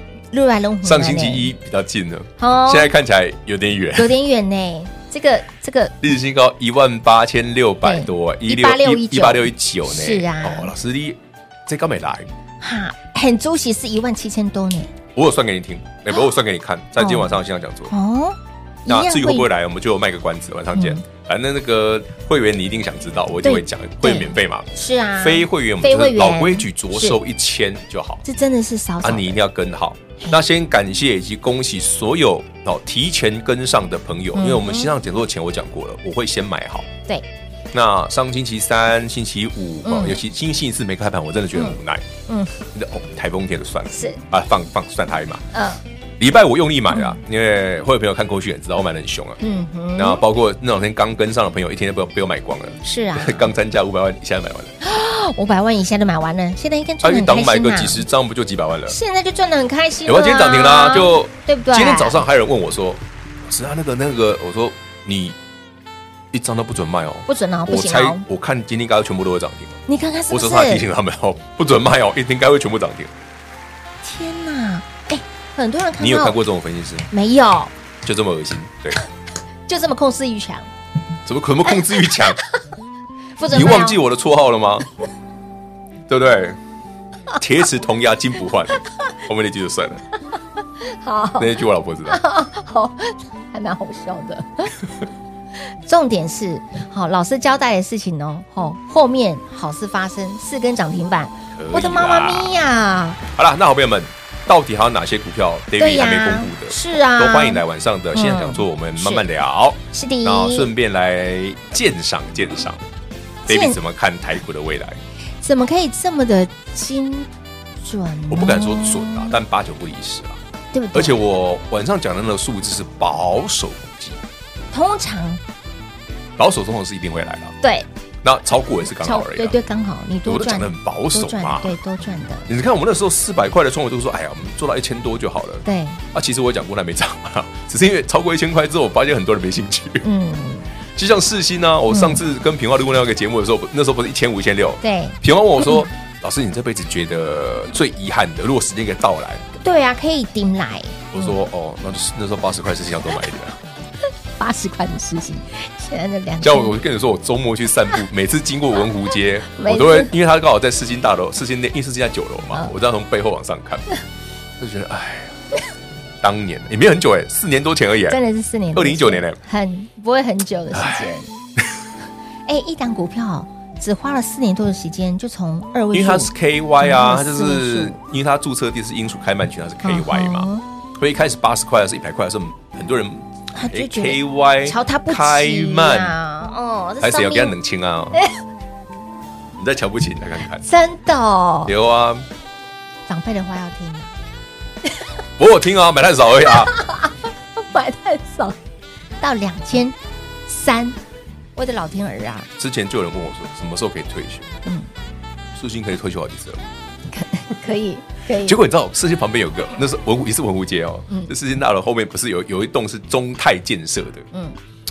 陆来龙虎上门星期欸，一比较近了，哦现在看起来有 点远。有点远呢。这个这个历史新高一万八千六百多，对一八六一九呢？是啊哦，老师你这刚没来，哈，很猪喜是一万七千多呢。我有算给你听，哎，不，我有算给你看，在今天晚上的线上讲座。啊哦，一样那嗯至于会不会来，我们就卖个关子，晚上见。反正那个会员你一定想知道，我就对会讲，对会员免费嘛。是啊，非会员我们非就会是员老规矩，着收一千就好。这真的是少少啊，的你一定要跟好。那先感谢以及恭喜所有哦提前跟上的朋嗯友，因为我们线上讲座前我讲过了，我会先买好。对，那上星期三、星期五哦，嗯尤其星期四没开盘，我真的觉得很无奈。嗯嗯，哦，台风天就算了，是啊，放放算他一马。嗯礼拜五用力买啦，因为会有朋友看过去也知道我买的很凶啊。嗯哼，然后包括那两天刚跟上的朋友，一天都被我被我买光了，是啊， 哦刚参加五百万一下就买完了，五百万以下都买完了，现在应该他赚一的档嗯很开啊买心啊个啦几。十张不就几百万了？现在就赚的很开心有了啊。啊，今天涨停啦，就对不啊对？今天早上还有人问我说：“老师啊，那个那个，我说你一张都不准卖哦。”不准哦，不我行猜哦。我看今天应该全部都会涨停，你看看是不我只是？是怕提醒他们哦，不准卖哦，一定该会全部涨停。天哪！哎，很多人看到你有看过这种分析师？没有？就这么恶心，对，就这么控制欲强，怎么可能控制欲强？哎不准你卖哦忘记我的绰号了 吗？对不对？铁齿铜牙金不换，后面那句就算了。好，那一句我老婆知 道。好，还蛮好笑的。 重点是，好老师交代的事情哦，哦，后面好事发生，四根涨停板，我的妈妈咪呀！好了，那好朋友们，到底还有哪些股票对 David 呀嗯还没公布的？是啊都欢迎来晚上的现场讲座，我们慢慢聊，是的然，后顺便来鉴赏鉴赏 David 怎么看台股的未来。怎么可以这么的精准呢？我不敢说准啊，但八九不离十啊。对不对？而且我晚上讲的那个数字是保守估计，通常保守通常是一定会来的啊，对那超过也是刚好而已对啊。对，刚好你多我都赚，讲得很保守多赚嘛对，多赚的，你看我们那时候四百块的冲，我就说，哎呀，我们做到一千多就好了。对，啊，其实我也讲过那没涨啊，只是因为超过一千块之后，我发现很多人没兴趣。嗯，就像世新啊呢，我上次跟平花录那个节目的时候，那时候不是一千五、一千六？对平花问我说：“老师，你这辈子觉得最遗憾的，如果时间给到来，对啊，可以顶来我嗯说哦，那就是那时候八十块事情要多买一点啊。八十块的事情，现在的两像我，我跟你说，我周末去散步，每次经过文 湖街，每我次都会，因为他刚好在世新大楼，世新那，因为世新在九楼嘛嗯，我这样从背后往上看，就觉得哎，当年也没有很久哎，四年多前而已哎。真的是四年多前， 2019年嘞很不会很久的时哎间。哎，一档股票只花了四年多的时间，就从二位因为数，它是 KY 啊，它就嗯四位是数因为它注册地是英属开曼群，它是 KY 嗯嘛，所以一开始八十块还是一百块，是很多人他啊就哎觉得 KY 瞧他不开起曼，呀，哦，还这是要上给他面冷清 啊？你再瞧不起你来看看，真的哦，有啊，长辈的话要听啊，不过我听啊，买太少而已啊，买太少，到两千三，我的老天儿啊！之前就有人问我说什么时候可以退休？嗯嗯，世新可以退休好几次了。可 以，可以。结果你知道，世新旁边有个那是文湖，也是文湖街哦，嗯这世新大楼后面不是有有一栋是中泰建设的，嗯嗯，